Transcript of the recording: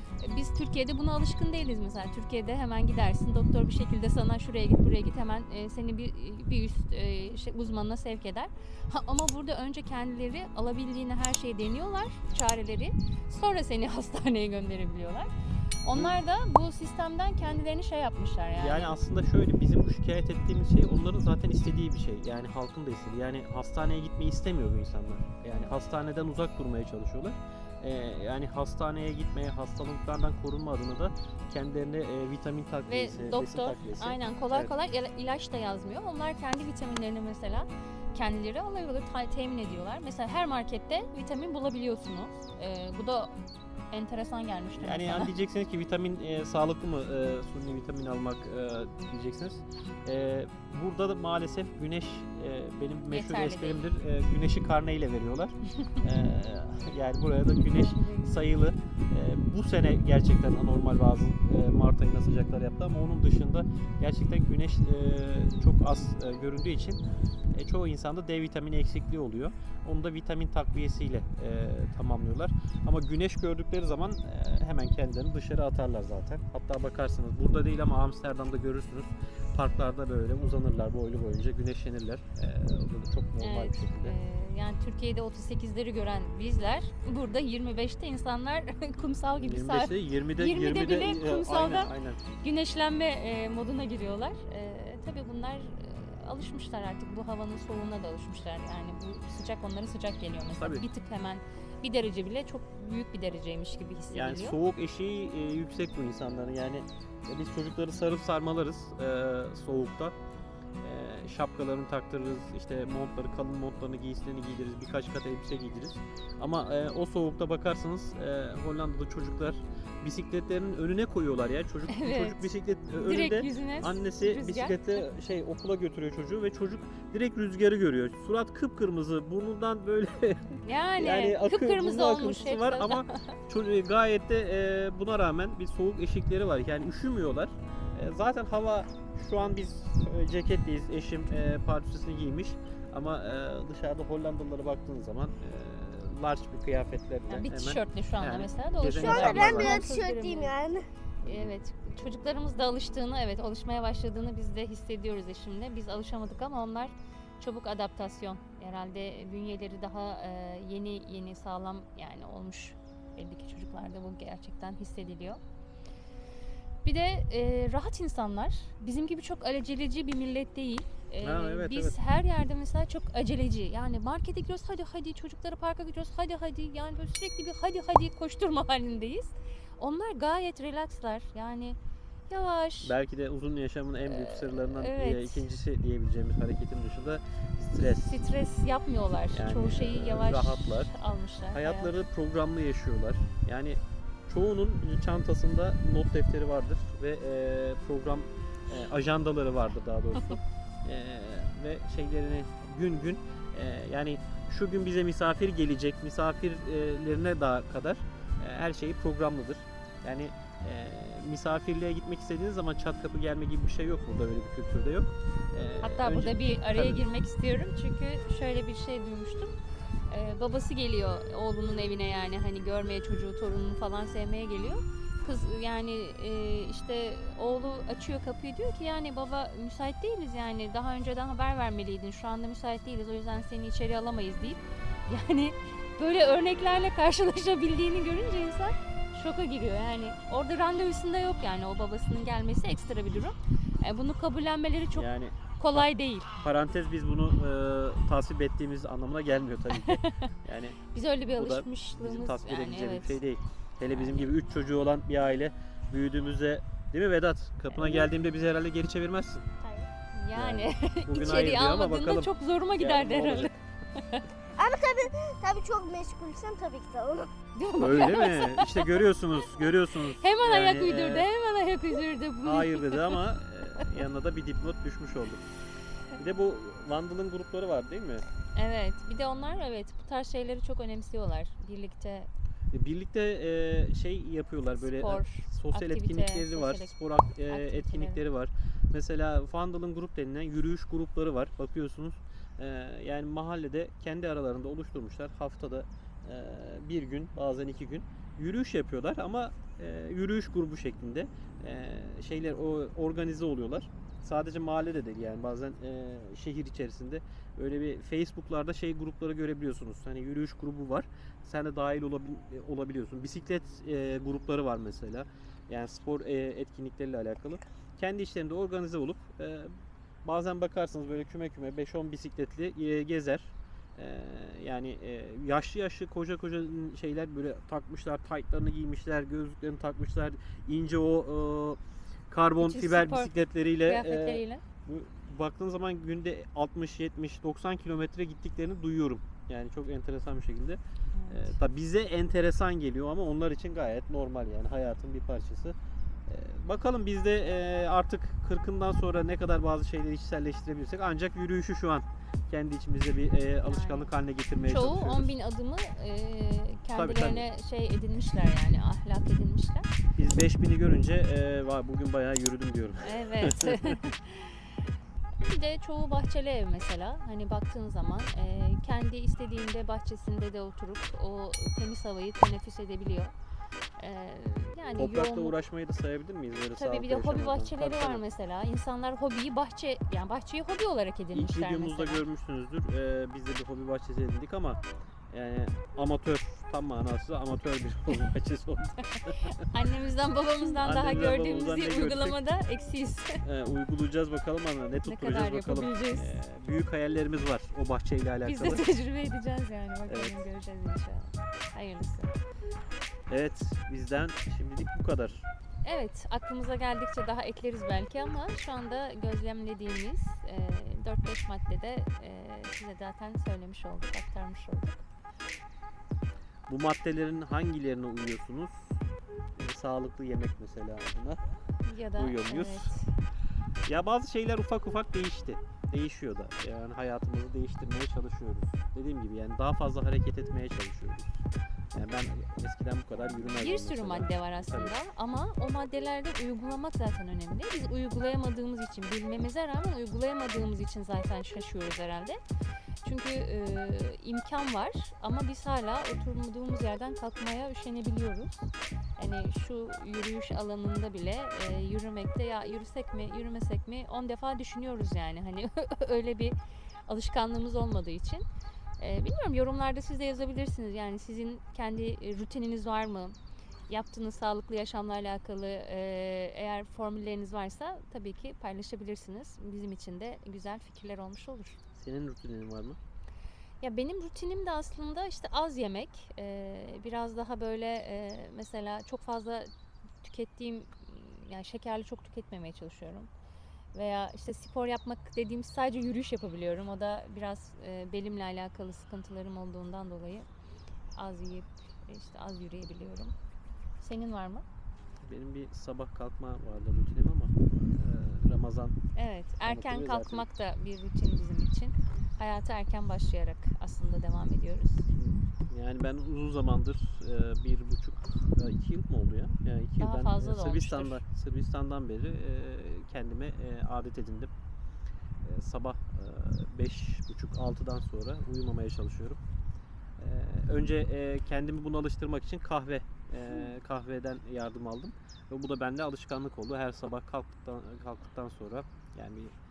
E, Biz Türkiye'de buna alışkın değiliz mesela. Türkiye'de hemen gidersin doktor bir şekilde sana şuraya git buraya git hemen e, seni bir bir üst e, şey, uzmanına sevk eder. Ha, ama burada önce kendileri alabildiğini her şeyi deniyorlar, çareleri. Sonra seni hastaneye gönderebiliyorlar. Onlar da bu sistemden kendilerini şey yapmışlar yani. Yani aslında şöyle bizim bu şikayet ettiğimiz şey onların zaten istediği bir şey. Yani halkın da istediği. Yani hastaneye gitmeyi istemiyor bu insanlar. Yani hastaneden uzak durmaya çalışıyorlar. Ee, yani hastaneye gitmeye, hastalıklardan korunma adına da kendilerine e, vitamin Ve takviyesi, besin doktor takviyesi. aynen kolay Evet. kolay ila- ilaç da yazmıyor. Onlar kendi vitaminlerini mesela kendileri alıyorlar, temin ediyorlar. Mesela her markette vitamin bulabiliyorsunuz. Ee, bu da enteresan gelmişti Yani, yani diyeceksiniz ki vitamin e, sağlıklı mı e, suni vitamin almak e, diyeceksiniz. E, burada da maalesef güneş e, benim meşhur Yeterli esprimdir. E, güneşi karne ile veriyorlar. E, yani buraya da güneş sayılı. E, bu sene gerçekten anormal bazı e, Mart ayında sıcaklar yaptı ama onun dışında gerçekten güneş e, çok az e, göründüğü için e, çoğu insanda D vitamini eksikliği oluyor. Onu da vitamin takviyesiyle e, tamamlıyorlar. Ama güneş gördükleri zaman e, hemen kendilerini dışarı atarlar zaten. Hatta bakarsınız burada değil ama Amsterdam'da görürsünüz. Parklarda böyle uzanırlar boylu boyunca güneşlenirler. E, o da çok normal Evet, bir şekilde. e, yani Türkiye'de 38'leri gören bizler burada 25'te insanlar kumsal gibi saat 25'te 20'de 20'de 20'de bile e, kumsalda aynen, aynen. güneşlenme e, moduna giriyorlar. E, tabii bunlar e, alışmışlar artık bu havanın soğuğuna da alışmışlar. Yani bu sıcak onlara sıcak geliyor mesela. Tabii. Bir tık hemen bir derece bile çok büyük bir dereceymiş gibi hissediliyor. Yani soğuk eşiği e, yüksek bu insanların. Yani biz çocukları sarıp sarmalarız e, soğukta. E, şapkalarını taktırırız, işte montları, kalın montlarını, giysilerini giydiririz, birkaç kat elbise giydiririz. Ama e, o soğukta bakarsanız e, Hollanda'da çocuklar bisikletlerinin önüne koyuyorlar ya. Çocuk Evet. çocuk bisiklet e, Direkt önünde. Annesi rüzgar. bisikletle şey okula götürüyor çocuğu ve çocuk direkt rüzgarı görüyor. Surat kıpkırmızı, burnundan böyle yani, yani akı, kıpkırmızı olmuş var ama çocuk gayet de e, buna rağmen bir soğuk eşikleri var. Yani üşümüyorlar. E, zaten hava şu an biz e, ceketliyiz. Eşim e, pardüsüsünü giymiş. Ama e, dışarıda Hollandalılara baktığın zaman e, large bir kıyafetlerle Yani bir hemen tişörtle şu anda Yani mesela dolaşıyor. Şu anda ben bile tişörtlüyüm yani. Evet. Çocuklarımız da alıştığını, evet alışmaya başladığını biz de hissediyoruz eşimle. Biz alışamadık ama onlar çabuk adaptasyon. Herhalde bünyeleri daha e, yeni yeni sağlam yani olmuş. Belli ki çocuklarda bu gerçekten hissediliyor. Bir de e, rahat insanlar. Bizim gibi çok aceleci bir millet değil. E, Ha, evet, biz evet. her yerde mesela çok aceleci. Yani markete gidiyoruz hadi hadi çocukları parka gidiyoruz hadi hadi. Yani böyle sürekli bir hadi hadi koşturma halindeyiz. Onlar gayet relaxlar. Yani yavaş. belki de uzun yaşamın en büyük Ee, sırlarından e, evet. ikincisi diyebileceğimiz hareketin dışında stres. Stres yapmıyorlar. Yani, Çoğu şeyi e, yavaş rahatlar. almışlar. Hayatları programlı yaşıyorlar. Yani çoğunun çantasında not defteri vardır ve e, program e, ajandaları vardır daha doğrusu. E, ve şeylerini gün gün e, yani şu gün bize misafir gelecek, misafirlerine daha kadar e, her şeyi programlıdır. Yani e, misafirliğe gitmek istediğiniz zaman çat kapı gelme gibi bir şey yok burada böyle bir kültürde yok. E, Hatta önce- burada bir araya Tabii. girmek istiyorum çünkü şöyle bir şey duymuştum. E, babası geliyor oğlunun evine yani hani görmeye çocuğu torununu falan sevmeye geliyor. Kız yani e, işte oğlu açıyor kapıyı diyor ki yani baba müsait değiliz yani daha önceden haber vermeliydin şu anda müsait değiliz o yüzden seni içeri alamayız deyip yani böyle örneklerle karşılaşabildiğini görünce insan şoka giriyor yani orada randevusunda yok yani o babasının gelmesi ekstra bir durum. E, bunu kabullenmeleri çok Yani kolay değil. parantez biz bunu e, tasvip ettiğimiz anlamına gelmiyor tabii ki. Yani Biz öyle bir Bu da alışmışlığımız bizim tasvip yani edeceğimiz evet. bir şey değil. Hele bizim gibi üç çocuğu olan bir aile büyüdüğümüzde değil mi Vedat? Kapına Evet. geldiğimde bizi herhalde geri çevirmezsin. Yani, Bugün hayır içeriye diyor ama almadığında bakalım. çok zoruma Yani giderdi ne herhalde. olacak? Tabii çok meşgulsem tabii ki de onu. Değil mi? Öyle mi? İşte görüyorsunuz, görüyorsunuz. Hemen Yani, ayak e, uydurdu, hemen ayak uydurdu. Bu- hayır dedi ama e, yanına da bir dipnot düşmüş oldu. Bir de bu Vandal'ın grupları var değil mi? Evet, bir de onlar evet bu tarz şeyleri çok önemsiyorlar. Birlikte E, Birlikte e, şey yapıyorlar böyle Spor, e, sosyal aktivite, etkinlikleri var, sosyal spor ak- e, aktiviteleri. etkinlikleri var. Mesela Vandal'ın grup denilen yürüyüş grupları var. Bakıyorsunuz e, yani mahallede kendi aralarında oluşturmuşlar. Haftada e, bir gün bazen iki gün yürüyüş yapıyorlar ama e, yürüyüş grubu şeklinde e, şeyler o organize oluyorlar. Sadece mahallede değil yani bazen e, şehir içerisinde öyle bir Facebook'larda şey grupları görebiliyorsunuz. Hani yürüyüş grubu var. Sen de dahil olabil- olabiliyorsun. Bisiklet grupları var mesela. Yani spor etkinlikleriyle alakalı. Kendi işlerinde organize olup bazen bakarsınız böyle küme küme 5-10 bisikletli gezer. E, yani e, yaşlı yaşlı koca koca şeyler böyle takmışlar, taytlarını giymişler, gözlüklerini takmışlar. ince o e, karbon Bütün fiber bisikletleriyle e, bu- baktığın zaman günde 60, 70, 90 kilometre gittiklerini duyuyorum. Yani çok enteresan bir şekilde. Evet. Ee, tabii bize enteresan geliyor ama onlar için gayet normal yani hayatın bir parçası. Ee, bakalım biz de e, artık 40'ından sonra ne kadar bazı şeyleri içselleştirebilirsek ancak yürüyüşü şu an kendi içimizde bir e, alışkanlık haline getirmeye Çoğu çalışıyoruz. 10 bin adımı e, Tabii, kendilerine şey edinmişler yani ahlak edinmişler. Biz 5000'i görünce e, vay bugün bayağı yürüdüm diyorum. Evet. bir de çoğu bahçeli ev mesela. Hani baktığın zaman e, kendi istediğinde bahçesinde de oturup o temiz havayı teneffüs edebiliyor. Yani Toprakla yoğunluk- uğraşmayı da sayabilir miyiz böyle Tabii bir de hobi bahçeleri Tabii, var mesela. İnsanlar hobiyi bahçe yani bahçeyi hobi olarak İlk edinmişler videomuzda mesela. görmüşsünüzdür. Ee, biz de bir hobi bahçesi edindik ama yani amatör tam manası amatör bir hobi bahçesi oldu. Annemizden babamızdan daha Annemizden, babamızdan ne görsek- uygulamada eksiyiz. Ee, uygulayacağız bakalım ama ne tutturacağız kadar bakalım. yapabileceğiz. Ee, büyük hayallerimiz var o bahçeyle alakalı. Biz de tecrübe edeceğiz yani. Bakalım Evet. göreceğiz inşallah. Hayırlısı. Evet bizden şimdilik bu kadar. Evet aklımıza geldikçe daha ekleriz belki ama şu anda gözlemlediğimiz e, 4-5 maddede e, size zaten söylemiş olduk, aktarmış olduk. Bu maddelerin hangilerine uyuyorsunuz? Ee, sağlıklı yemek mesela adına. Ya da Uyuyor muyuz? evet, Ya bazı şeyler ufak ufak değişti. Değişiyor da. Yani hayatımızı değiştirmeye çalışıyoruz. Dediğim gibi yani daha fazla hareket etmeye çalışıyoruz. Yani ben eskiden bu kadar yürümezdim bir sürü mesela. madde var aslında ama o maddelerde uygulamak zaten önemli. Biz uygulayamadığımız için, bilmemize rağmen uygulayamadığımız için zaten şaşıyoruz herhalde. Çünkü e, imkan var ama biz hala oturduğumuz yerden kalkmaya üşenebiliyoruz. Hani şu yürüyüş alanında bile e, yürümekte ya yürüsek mi yürümesek mi 10 defa düşünüyoruz yani hani öyle bir alışkanlığımız olmadığı için. E, bilmiyorum yorumlarda siz de yazabilirsiniz yani sizin kendi e, rutininiz var mı? Yaptığınız sağlıklı yaşamla alakalı e, eğer formülleriniz varsa tabii ki paylaşabilirsiniz. Bizim için de güzel fikirler olmuş olur. Senin rutinin var mı? Ya benim rutinim de aslında işte az yemek, e, biraz daha böyle e, mesela çok fazla tükettiğim yani şekerli çok tüketmemeye çalışıyorum. Veya işte spor yapmak dediğim sadece yürüyüş yapabiliyorum. O da biraz e, belimle alakalı sıkıntılarım olduğundan dolayı az yiyip işte az yürüyebiliyorum. Senin var mı? Benim bir sabah kalkma vardı rutinim ama e, Ramazan Evet, erken kalkmak da bir rutin bizim için. Hayata erken başlayarak aslında devam ediyoruz. yani ben uzun zamandır e, bir buçuk e, iki yıl mı oldu ya? Yani iki yıl Daha ben fazla e, da Sırbistan'da Sırbistan'dan beri e, kendime e, adet edindim. E, sabah e, beş buçuk altıdan sonra uyumamaya çalışıyorum. Ee, önce e, kendimi buna alıştırmak için kahve e, kahveden yardım aldım. Ve bu da bende alışkanlık oldu. Her sabah kalktıktan kalktıktan sonra yani bir,